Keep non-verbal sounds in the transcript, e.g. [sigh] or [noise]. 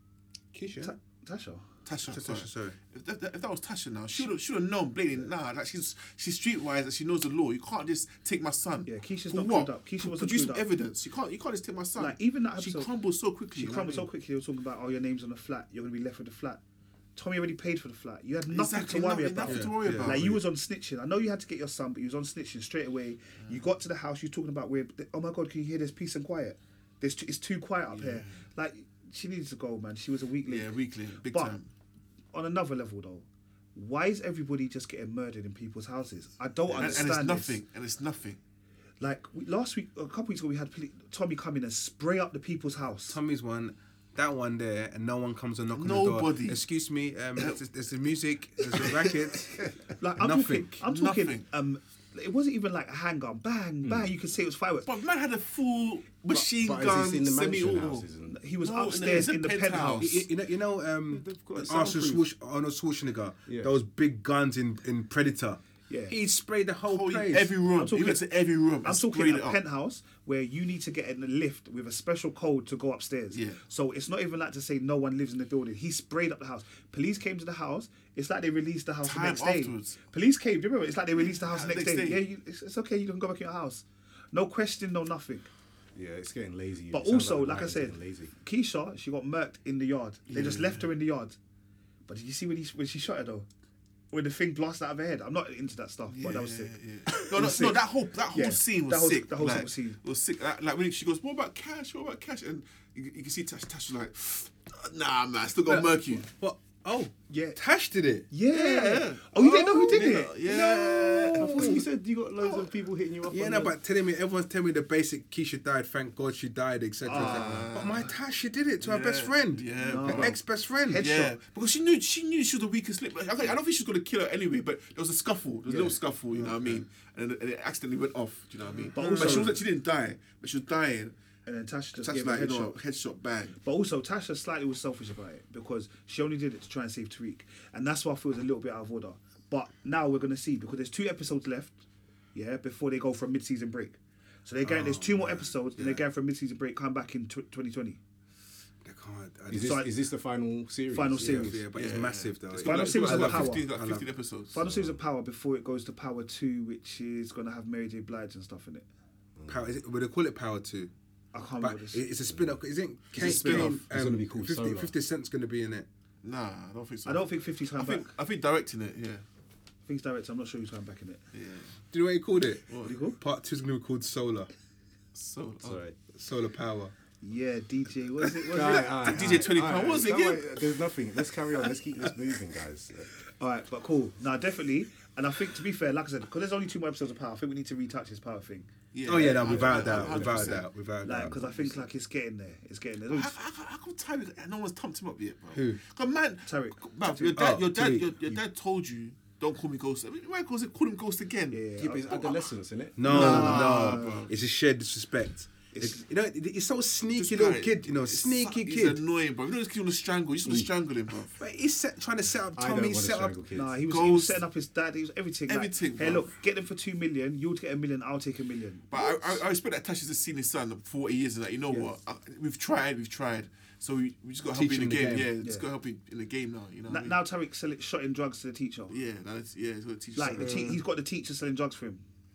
Keisha? Ta- Tasha. Tasha. Tasha, sorry. sorry. If that, that- if that was Tasha now, she would have known. Blaming nah, like she's she's streetwise and she knows the law. You can't just take my son. Yeah, Keisha's For not what? clued up. Keisha Pro- wasn't Produce clued up. evidence. You can't you can't just take my son. Like, even that she episode- crumbles so quickly. She you know what crumbled I so mean? quickly. They were talking about, oh, your name's on the flat. You're going to be left with the flat. Tommy already paid for the flat. You had nothing Exactly, to worry nothing- about. nothing to worry Yeah. about. Like you was on snitching. I know you had to get your son, but you was on snitching straight away. You got to the house. You were talking about weird. Oh my god, can you hear this peace and quiet? There's too, it's too quiet up here. Like she needed to go, man. She was a weak link. Yeah, weekly, big But time. on another level, though, why is everybody just getting murdered in people's houses? I don't And, and understand. it's this. nothing. And it's nothing. Like we, last week, a couple weeks ago, we had poli- Tommy come in and spray up the people's house. Tommy's one, that one there, and no one comes and knock on the Nobody. door. Excuse me, um, there's, there's the music, there's the racket. [laughs] Like I'm Nothing. talking, I'm talking. Nothing. Hmm. Um, it wasn't even like a handgun, bang, bang. You could see it was fireworks. But man had a full machine But gun is this in the mansion semi-auto. houses? And, he was No, in the- upstairs it's a in the penthouse. penthouse. You, you know, you know, um, they've got Arsenal soundproof. Schwarz- Arnold Schwarzenegger, Yeah. those big guns in, in Predator. Yeah. He sprayed the whole Oh, place. every room. He went to every room. I'm and talking sprayed a it up. penthouse where you need to get in the lift with a special code to go upstairs. Yeah. So it's not even like to say no one lives in the building. He sprayed up the house. Police came to the house. It's like they released the house Time the next afterwards. day. Police came. Do you remember? It's like they released the house the next, Next day. day. Yeah, you, it's, it's okay. You can go back in your house. No question, no nothing. yeah, it's getting lazy. But It sounds also, the like, I writer's said, getting lazy. Keisha, she got murked in the yard. They just left her in the yard. But did you see when, he, when she shot her though? When the thing blasted out of her head. I'm not into that stuff, but that was Yeah, sick. yeah. No, no, was no, sick. that whole that whole Yeah, scene was that whole- sick. that whole like, scene. was sick. Like, like when she goes, "What about cash? What about cash?" and you, you can see Tash Tash was like, "Nah, man, I still got murk you." But, oh, Yeah. Tash did it. Yeah. Oh, you didn't know who did Yeah, it? Yeah. I thought you said you got loads of people hitting you up. Yeah, on no, the- but telling me, everyone's telling me the basic Keisha died, thank God she died, etc. etc. but my Tash, she did it to her Yeah. best friend. Yeah, Her bro. ex best friend. Headshot. Yeah, because she knew she knew she was the weakest link. Like, I, I don't think she was gonna kill her anyway, but there was a scuffle, there was a little scuffle, you know what I mean? And, and it accidentally went off, do you know what I mean? But, also- she wasn't, she didn't die, but she was dying. And then Tasha just That's gave her a like headshot. you know, headshot bang. But also, Tasha slightly was selfish about it because she only did it to try and save Tariq, and that's why I feel it's a little bit out of order. But now we're gonna see because there's two episodes left, yeah, before they go for a mid-season break. So they're going. there's two more episodes, and they're going for a mid-season break. Come back in tw 2020, I can't. I is just- this, so I- is this the final series? final Yeah. series. yeah, but it's massive though. It's Final like- series it's of like Power. 15, like I 15 love- episodes. Final series of Power before it goes to Power Two, which is gonna have Mary J. Blige and stuff in it. Power, is it, would they call it Power Two? I can't But remember this. it- it's a spin off. Isn't a Kane, spin-off. Kane, It's um, gonna be called 50, Solar. 50 Cent's going to be in it. Nah, I don't think so. I don't think 50 I time think back. I think directing it, yeah. I think it's direct. I'm not sure who's time back in it. Yeah. Do you know what he called it? What do you call? Part Two is going to be called Solar. So oh. Sorry. Solar Power. Yeah, DJ. What is it? What is Aye, it? aye, DJ aye, 20 pound, aye. what was it uh, Don't again? worry, There's nothing. Let's carry on. Let's keep this moving, guys. All right, but cool. Now, definitely, and I think to be fair, like I said, because there's only two more episodes of Power, I think we need to retouch this Power thing. oh yeah, no, I- without I- that, I- without 100%. that, without Like, that. because I think like it's getting there. It's getting there. There's [laughs] How, only- how, how come Tyreek, no one's pumped him up yet, bro? Who? Cause man, Tyreek. Man, your dad, Oh, your, dad Tyreek. your, your dad told you, don't call me ghost. I mean, why calls it, call him ghost again? Yeah. Yeah, but it's adolescence, isn't it? No, Nah, no, bro. it's a shared disrespect. It's, you know, it- it's so This sneaky guy, little kid. You know, it's sneaky su- kid. He's annoying, bro. You know this kid want to strangle. You just want to strangle him, bro. but he's set, trying to set up I don't Tommy. want to Set up. strangle kids. Nah, he was, he was Goals. setting up his dad. He was everything. like, Everything, hey, bruv. look, get them for two million. You'll get a million. I'll take a million. But I, I, I respect that Tasha's just seen his son for 40 years and like, you know what? I, we've tried, we've tried. So we, we just got to help Teach you in the him game. the game. Yeah, just Yeah. got to help you in the game now, you know? Na- what I now Tariq sell it, shotting drugs to the teacher. mean? Yeah, uh, now it's, yeah, it's got to teach Like the something. te- he's got the teacher selling drugs for him.